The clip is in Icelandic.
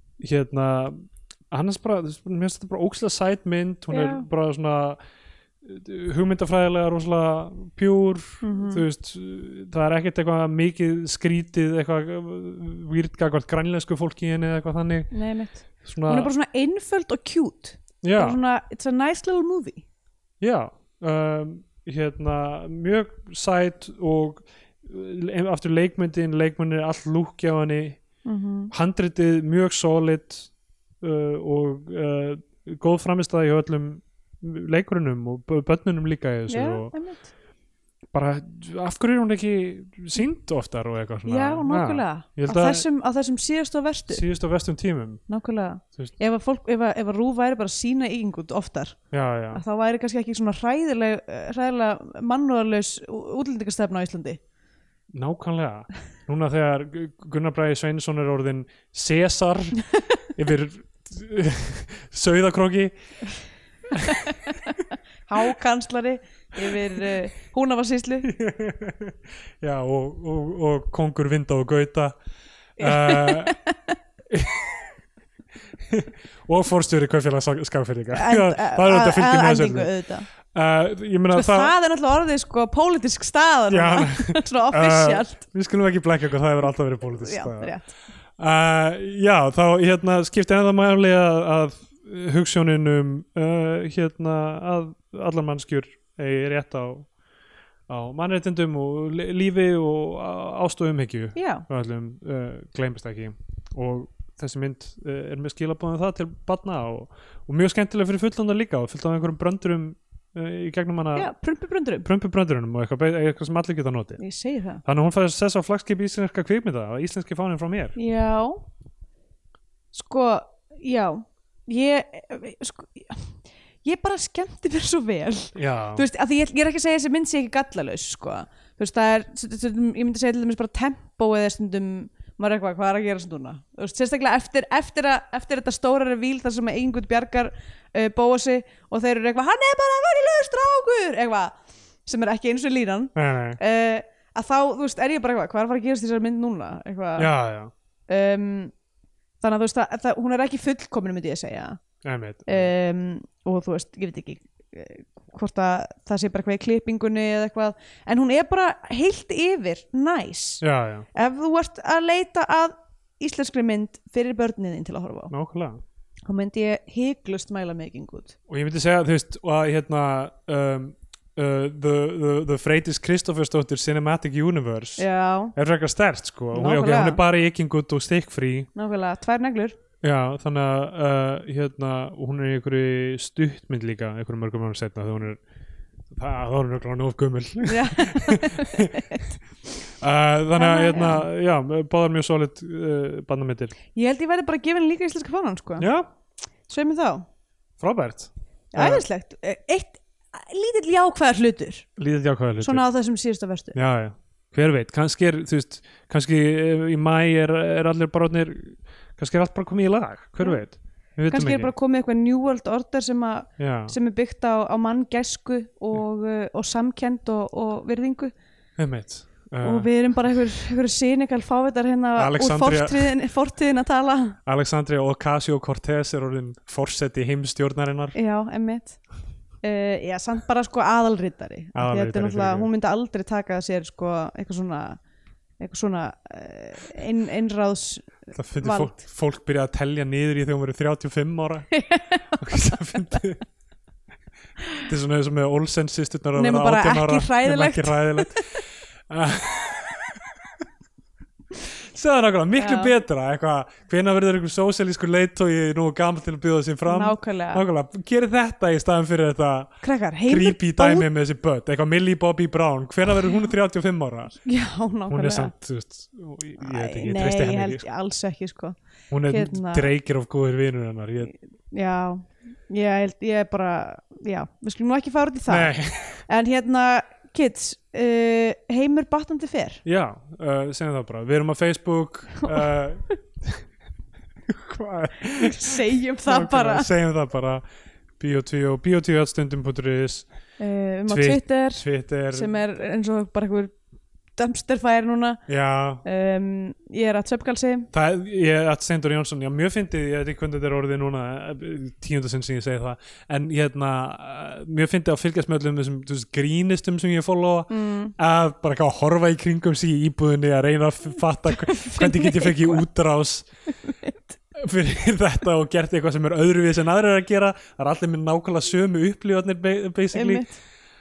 hérna annars bara, þú veist, mér finnst þetta bara ókslega sæt mynd, hún er Já. bara svona uh, hugmyndafræðilega rosalega pjúr Mm þú veist, það er ekkert eitthvað mikið skrítið, eitthvað výrt gagvart grænlensku fólki í henni eða eitthvað þannig Nei, einmitt. svona, Hún er bara svona einföld og cute. já, Bara Svona, it's a nice little movie. já um, hérna, mjög sæt og uh, aftur leikmyndin, leikmyndin er allt lúkja á henni, Mm -hmm. handritið mjög solid uh, og uh, góð framistæði hjá öllum leikurunum og bö- börnunum líka í þessu Já, og einmitt. bara af hverju er hún ekki sínd oftar og eitthvað svona Já, nákvæmlega. Ég held Á að- þessum, á þessum síðast og verstu. síðust á vestum tímum Nákvæmlega. Þú veist. Ef að, fólk, ef, að, ef að Rú væri bara sína yngut oftar, já, já, að þá væri kannski ekki svona hræðileg, eh, hræðilega mannúðarlaus útlendingastefna á Íslandi. nákvæmlega núna þegar Gu- Gunnar Bræði Sveinsson er orðin César yfir Sauðakróki Hákanslari yfir uh, húnafarsýslu. já, og, og, og kongur Vinda og Gauta uh, og forstjóri Kaufélag Skagfyrringa End- það er þetta fylgjum með að- að þessu eh, endingu auðvitað. uh, ég meina Sko, það, er náttúrulega orðið sko pólitísk staðan Já, svona offisjalt eh, við skulum ekki blækja okkur, það hefur alltaf verið pólitisk Já, rétt Uh, já, þá hérna skipti ennþá mæli að, að hugssjóninum uh, hérna að allar mannskjur eigi rétt á, á mannréttindum og li- lífi og ástöðum hyggju Já, og öllum uh, gleymist ekki og þessi mynd uh, er með skilabóðum það til barna og, og mjög skemmtilega fyrir fullanda líka og fullt af einhverjum bröndurum uh, í gegnum já, hana prumpi bröndurum prömpubröndurunum og eitthvað, be- eitthvað sem allir geta notið Ég segi það Þannig að hún fæði sess á flagskip íslenska kvikmynda og íslenski fáninn frá mér Já Sko, já Ég, sko, ég bara skemmti mér svo vel Já, Þú veist, af því ég, ég er ekki að segja að þessi mynd sé ekki gallalaus sko. þú veist það er stundum, ég myndi segja til dæmis bara tempo eða stundum maður er eitthvað hvað er að gera stunduna þú veist sérstaklega eftir, eftir, að, eftir þetta stóra revíl þar sem einhvern bjargar uh, bóasi og þeir eru eitthvað hann er bara vanilegur strákur eitthvað sem er ekki eins og línan nei, nei. uh, að þá þú veist er ég bara eitthvað hvað er að fara að gerast í þessari mynd núna eitthvað já, já, um, þannig að þú veist að, að hún er ekki fullkomin myndi ég segja einmitt um, og þú veist, ég veit ekki eh, hvort að það sé bara eitthvað í klippingunni eða eitthvað, en hún er bara heilt yfir, næs já, já, ef þú ert að leita að íslenskri mynd fyrir börniðin til að horfa á nákvæmlega þá myndi ég heiklust mæla mig ekki út og ég myndi segja, þú veist, og að hérna um, uh, the, the, the Freytis Kristoffersdóttir Cinematic Universe já, er frekar stert, sko hún, okay, Nákvæmlega. hún er bara í ykkingut og stikkfrí nákvæmlega, tvær neglur Já, þannig að uh, hérna, og hún er í einhverju stuttmynd líka einhverju mörgum árum setna þegar hún er það þá er hún glána of gummul uh, já, þannig að Þannig, hérna, já, báðar mjög solid uh, bandamyndir ég held ég verði bara að gefa henni líka íslenska fánan sko, Já, sveið mér þá frábært Já. æðislegt, E, eitt lítill jákvæðar hlutur, Lítið jákvæða hlutur svona á þessum síðustu verstu Já, já, hver veit, kannski er þú veist, kannski eh, í mæ er, er allir barónir, kannski er allt bara komið í lag hver veit, við veitum Mm. kannski er ekki bara komið eitthvað New World Order sem að Já, sem er byggt á, á manngæsku og, uh, og samkend og, og virðingu einmitt og uh, við erum bara einhver, einhver sínikal fávitar hérna úr Alexandria- fortíðin, fortíðin að tala Alexandria Ocasio-Cortez er orðin forseti heimstjórnarinnar já, emmitt uh, já, samt bara sko aðalritari Af því að þetta Aðalritari, er náttúrulega, fyrirgefðu. hún myndi aldrei taka að sér sko eitthvað svona eitthvað svona uh, ein, einráðs Það finnir Vald. fólk, fólk byrja að telja niður í þegar hún verið 35 ára og það finnir þetta er svona eins og með Olsen sýsturnar að Nema vera bara 18 ekki ára nema hræðilegt. ekki hræðilegt Segða nákvæmlega, miklu Já. betra eitthvað, hvena verður einhver sósialískur leittói nú gammal til að bjóða sér fram nákvæmlega nákvæmlega, gerir þetta í staðan fyrir þetta krakkar, heimur creepy dæmi með þessi börn, eitthvað Millie Bobby Brown hvena verður hún 35 ára já, hún nákvæmlega er samt, þú veist ég veit ekki, ég Æ, treysti nei, henni ég ekki held alls ekki sko hún er Hérna. dreikir of góður vinur hennar ég, Já, ég held, ég er bara já, við skulum nú ekki fara út í það nei, en hérna, kids uh, heimur batnandi fer já, uh, segjum það bara við erum á Facebook uh, hvað er- segjum nákvæmlega, segjum það bara biotvíó, biotvíóatstundum.is uh, um á Twi- Twitter Twitter, sem er eins og bara einhver dumpster fire núna já um, ég er að söpkalsi Það, ég, að Steindor Jónsson, já, mjög fyndið, ég veit ekki hvernig þetta er orðið núna, tíundasinn sem ég segi það, en hérna, eh, mjög fyndið að fylgjast með öllum þessum þú veist, grínistum sem ég followa, mm. að bara eitthvað horfa í kringum sig í íbúðinni að reyna að f- fatta hv- hvernig get ég fengið útrás fyrir þetta og gert eitthvað sem er öðruvís en aðrir eru að gera, það er allir með nákvæmlega sömu upplifarnir ba- basically, einmitt